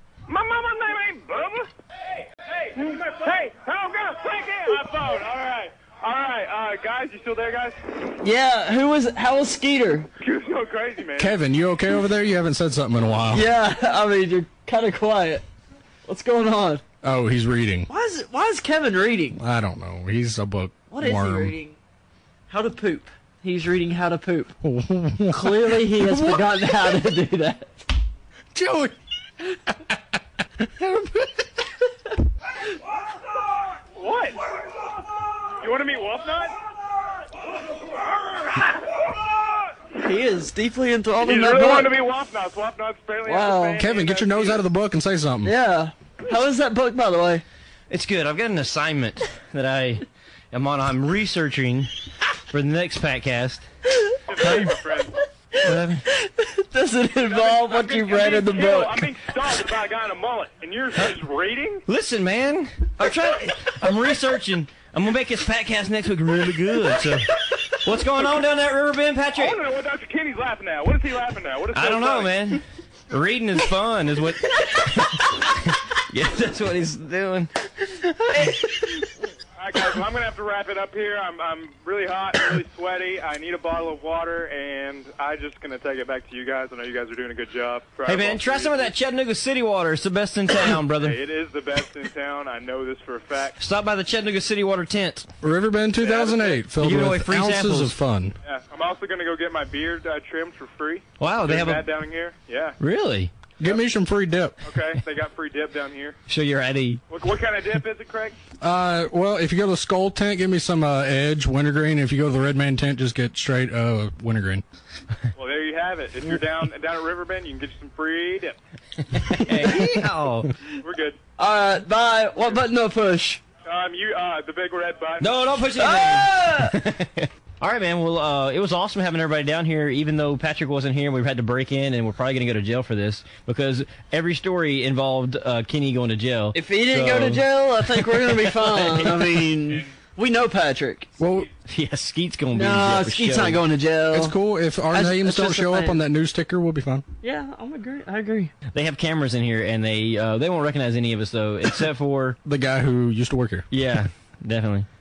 My mama's name ain't Bubba. Hey, hey, hey, I'm gonna take it. My phone. All right, all right, uh, guys, you still there, guys? Yeah. Who is? How is Skeeter? You're so crazy, man. Kevin, you okay over there? You haven't said something in a while. Yeah. I mean, you're kind of quiet. What's going on? Oh, he's reading. Why is Why is Kevin reading? I don't know. He's a book What is worm. he reading? How to poop. He's reading how to poop. Clearly, he has forgotten how to do that. Joey. What? You want to meet Wolfnut? He is deeply enthralled in You that really want to book. meet Wolfnut? Wolfnut's barely Wow. Kevin, get your nose out of the book and say something. Yeah. How is that book, by the way? It's good. I've got an assignment that I am on. I'm researching for the next podcast. the friend. Does it involve what you read in the I'm being book? killed. I'm being stalked by a guy in a mullet, and you're just reading? Listen, man. I'm trying. I'm researching. I'm gonna make this podcast next week really good. So, what's going on down that river bend, I Patrick? want to know what Dr. Kenny's laughing at. What is he laughing at? What is I so don't know, funny? man. Reading is fun, is what. yeah, that's what he's doing. All right, guys, well, I'm gonna have to wrap it up here. I'm I'm really hot, really sweaty. I need a bottle of water, and I'm just gonna take it back to you guys. I know you guys are doing a good job. Hey, man, try some of that Chattanooga City water. It's the best in town, brother. It is the best in town. I know this for a fact. Stop by the Chattanooga City water tent. Riverbend 2008, filled Give away with free ounces samples. of fun. Yeah. I'm also gonna go get my beard uh, trimmed for free. Wow, Oh, they They have that a down here. Yeah. really. Give me some free dip. Okay. they got free dip down here. So you're at a What, what kind of dip is it, Craig? Uh, well, if you go to the Skull Tent, give me some uh, Edge Wintergreen. If you go to the Red Man Tent, just get straight uh, Wintergreen. Well, there you have it. If you're down down at Riverbend, you can get you some free dip. oh We're good. Alright, bye. What button do I push? Um, you uh, the big red button. no, don't push anything. Ah! All right, man. Well, uh, it was awesome having everybody down here, even though Patrick wasn't here. We've had to break in, and we're probably going to go to jail for this because every story involved uh, Kenny going to jail. If he didn't So- go to jail, I think we're gonna be fine. I mean, we know Patrick. Well, yeah, Skeet's going to be in No, jail for Skeet's sure. not going to jail. it's cool. If our That's- names that's don't just a show up thing. on that news ticker, we'll be fine. Yeah, I'm agree. I agree. They have cameras in here, and they uh, they won't recognize any of us though, except for The guy who used to work here. yeah, definitely.